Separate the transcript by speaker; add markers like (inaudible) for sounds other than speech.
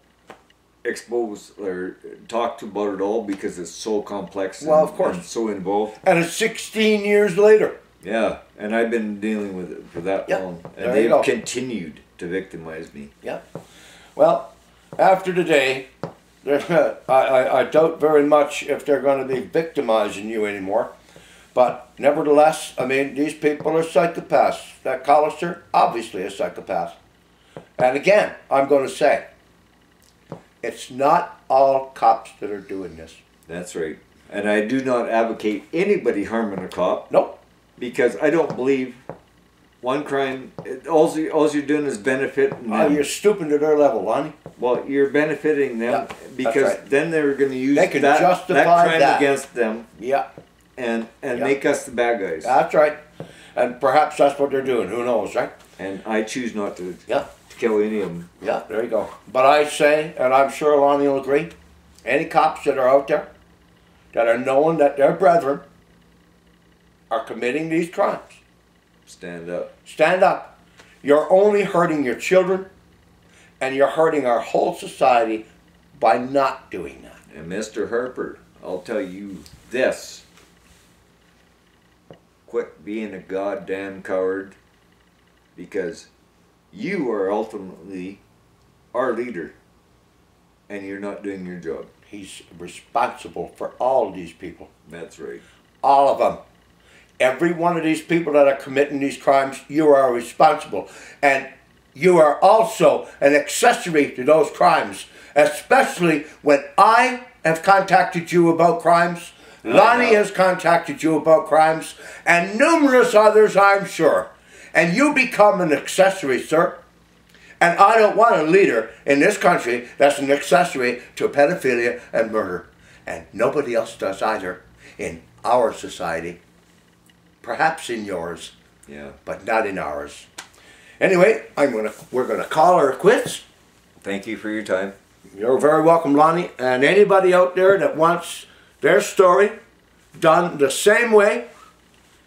Speaker 1: expose or talk to about it all because it's so complex.
Speaker 2: Well,
Speaker 1: and,
Speaker 2: of course.
Speaker 1: and so involved.
Speaker 2: And it's 16 years later.
Speaker 1: Yeah, and I've been dealing with it for that
Speaker 2: Yeah,
Speaker 1: long, and they've continued to victimize me.
Speaker 2: Yeah. Well, after today, (laughs) I, I, I doubt very much if they're going to be victimizing you anymore. But nevertheless, I mean, these people are psychopaths. That Collister, obviously a psychopath. And again, I'm going to say, it's not all cops that are doing this.
Speaker 1: That's right. And I do not advocate anybody harming a cop
Speaker 2: Nope.
Speaker 1: because I don't believe one crime. it- All you, all you're doing is benefit.
Speaker 2: Oh, you're stooping to their level, Lonnie.
Speaker 1: Well, you're benefiting them
Speaker 2: Yeah,
Speaker 1: because
Speaker 2: right.
Speaker 1: then they're going to use
Speaker 2: They can
Speaker 1: that,
Speaker 2: justify
Speaker 1: that crime
Speaker 2: that.
Speaker 1: against them
Speaker 2: Yeah,
Speaker 1: and and
Speaker 2: Yeah.
Speaker 1: make us the bad guys.
Speaker 2: that's right. And perhaps that's what they're doing. Who knows, right?
Speaker 1: And I choose not to,
Speaker 2: Yeah.
Speaker 1: to kill any of them.
Speaker 2: Yeah, there you go. But I say, and I'm sure Lonnie will agree, any cops that are out there that are knowing that their brethren are committing these crimes,
Speaker 1: Stand up.
Speaker 2: stand up. You're only hurting your children and you're hurting our whole society by not doing that.
Speaker 1: And Mr. Harper, I'll tell you this. Quit being a goddamn coward because you are ultimately our leader and you're not doing your job.
Speaker 2: He's responsible for all of these people.
Speaker 1: That's right.
Speaker 2: All of them. Every one of these people that are committing these crimes, you are responsible. And you are also an accessory to those crimes, especially when I have contacted you about crimes, oh, Lonnie has contacted you about crimes, and numerous others, I'm sure. And you become an accessory, sir. And I don't want a leader in this country that's an accessory to pedophilia and murder. And nobody else does either in our society. Perhaps in yours,
Speaker 1: Yeah.
Speaker 2: but not in ours. Anyway, I'm gonna we're gonna call her quits.
Speaker 1: Thank you for your time.
Speaker 2: You're very welcome, Lonnie. And anybody out there that wants their story done the same way,